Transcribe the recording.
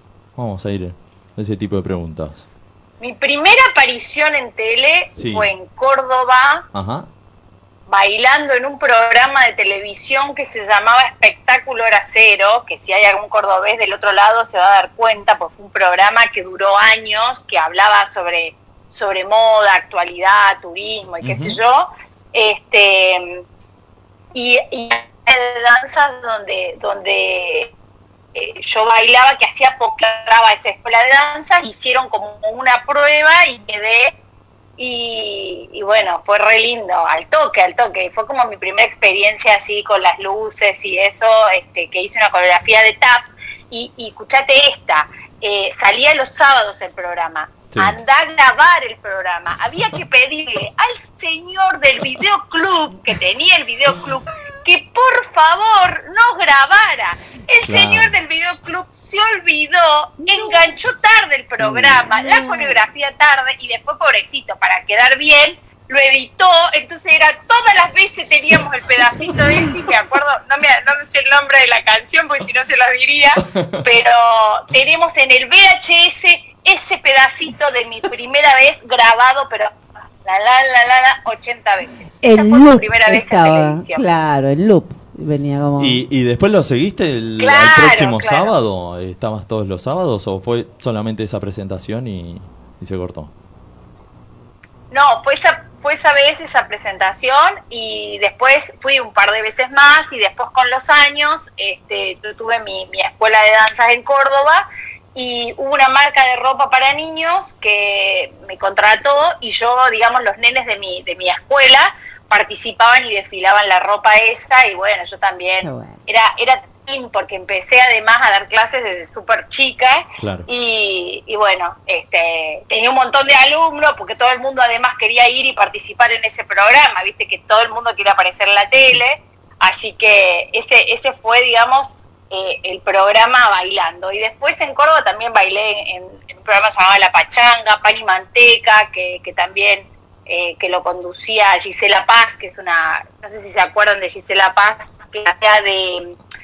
Vamos a ir a ese tipo de preguntas. Mi primera aparición en tele Sí. fue en Córdoba, Ajá. bailando en un programa de televisión que se llamaba Espectáculo Hora Cero, que si hay algún cordobés del otro lado se va a dar cuenta, porque fue un programa que duró años, que hablaba sobre, sobre moda, actualidad, turismo y qué sé yo. Este, y, y danzas donde, donde eh, yo bailaba, que hacía poco esa escuela de danza, hicieron como una prueba y quedé y, y bueno, fue re lindo, al toque, al toque. Fue como mi primera experiencia así con las luces y eso, este, que hice una coreografía de tap. Y, y escuchate esta, eh, salía los sábados el programa. Sí. Anda a grabar el programa. Había que pedirle al señor del videoclub, que tenía el videoclub, que por favor no grabara. El Claro. señor del videoclub se olvidó, enganchó tarde el programa, la coreografía tarde y después, pobrecito, para quedar bien, lo editó, entonces era todas las veces teníamos el pedacito de ese, me acuerdo, no me, no me sé el nombre de la canción porque si no se la diría, pero tenemos en el VHS ese pedacito de mi primera vez grabado, pero la la la la, la 80 veces. El loop primera vez en estaba, televisión. claro, el loop venía como... ¿Y, y después lo seguiste el, próximo claro. sábado? ¿Estabas todos los sábados o fue solamente esa presentación y, y se cortó? No, fue esa, fue esa vez esa presentación y después fui un par de veces más y después con los años este, yo tuve mi, mi escuela de danzas en Córdoba y hubo una marca de ropa para niños que me contrató y yo, digamos, los nenes de mi, de mi escuela participaban y desfilaban la ropa esa y bueno, yo también bueno. era, era porque empecé además a dar clases desde súper chica Claro. y, y bueno, este, tenía un montón de alumnos porque todo el mundo además quería ir y participar en ese programa, viste que todo el mundo quiere aparecer en la tele, así que ese, ese fue, digamos, eh, el programa bailando. Y después en Córdoba también bailé en, en un programa llamado La Pachanga, Pan y Manteca, que, que también eh, que lo conducía Gisela Paz, que es una, no sé si se acuerdan de Gisela Paz, que hacía de